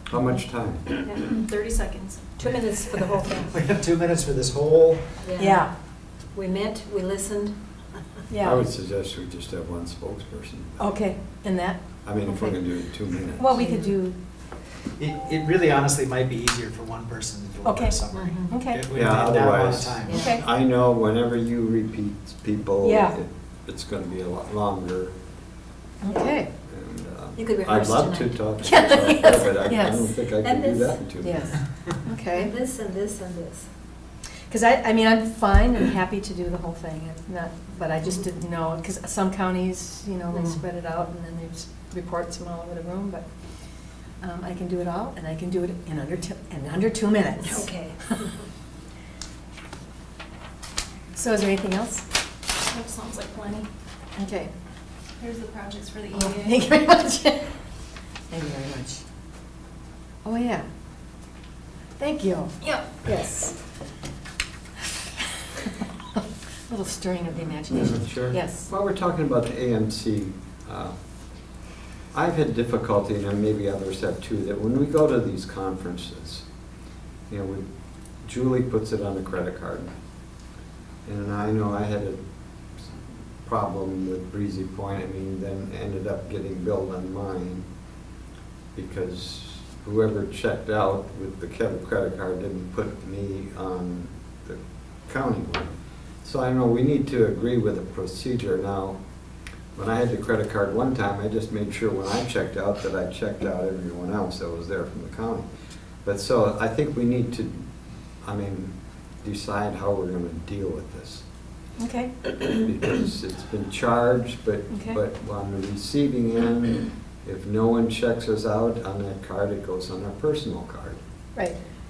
How much time? Thirty seconds. Two minutes for the whole We thing. have two minutes for this whole, Yeah, We met, we listened. I yeah. would suggest we just have one spokesperson. Okay, and that, I mean, if we're Okay. gonna do it in two minutes. well, we could do, it, it really honestly might be easier for one person to deliver Okay. Mm-hmm. a summary. Mhm. okay, If we Yeah, had that amount of otherwise- time. okay. I know whenever you repeat people, Yeah. it- it's gonna be a lot longer. Okay, and, uh, You could rehearse I'd love to tonight. talk to Yeah, childcare, yes, but I- I yes. don't think I And can do this- that in two minutes. yes, okay. And this, and this, and this. Because I, I mean, I'm fine and happy to do the whole thing, I'm not, but I just didn't know, because some counties, you know, they Mm. spread it out and then they just reports from all over the room, but um, I can do it all, and I can do it in under two, in under two minutes. Okay. So is there anything else? That sounds like plenty. Okay. Here's the projects for the E Oh, Thank you EDA. very much. Thank you very much. Oh, yeah. Thank you. Yep. Yes. Little stirring of the imagination. Sure. Yes. While we're talking about the AMC, uh, I've had difficulty, and maybe others have too, that when we go to these conferences, you know, we- Julie puts it on a credit card. And I know I had a problem with Breezy Point, I mean, then ended up getting billed on mine because whoever checked out with the Kev credit card didn't put me on the county one. So I know we need to agree with a procedure now. When I had the credit card one time, I just made sure when I checked out that I checked out everyone else that was there from the county. But so I think we need to, I mean, decide how we're gonna deal with this. Okay. Because it's been charged, but, Okay. but on the receiving end, if no one checks us out on that card, it goes on our personal card. Right.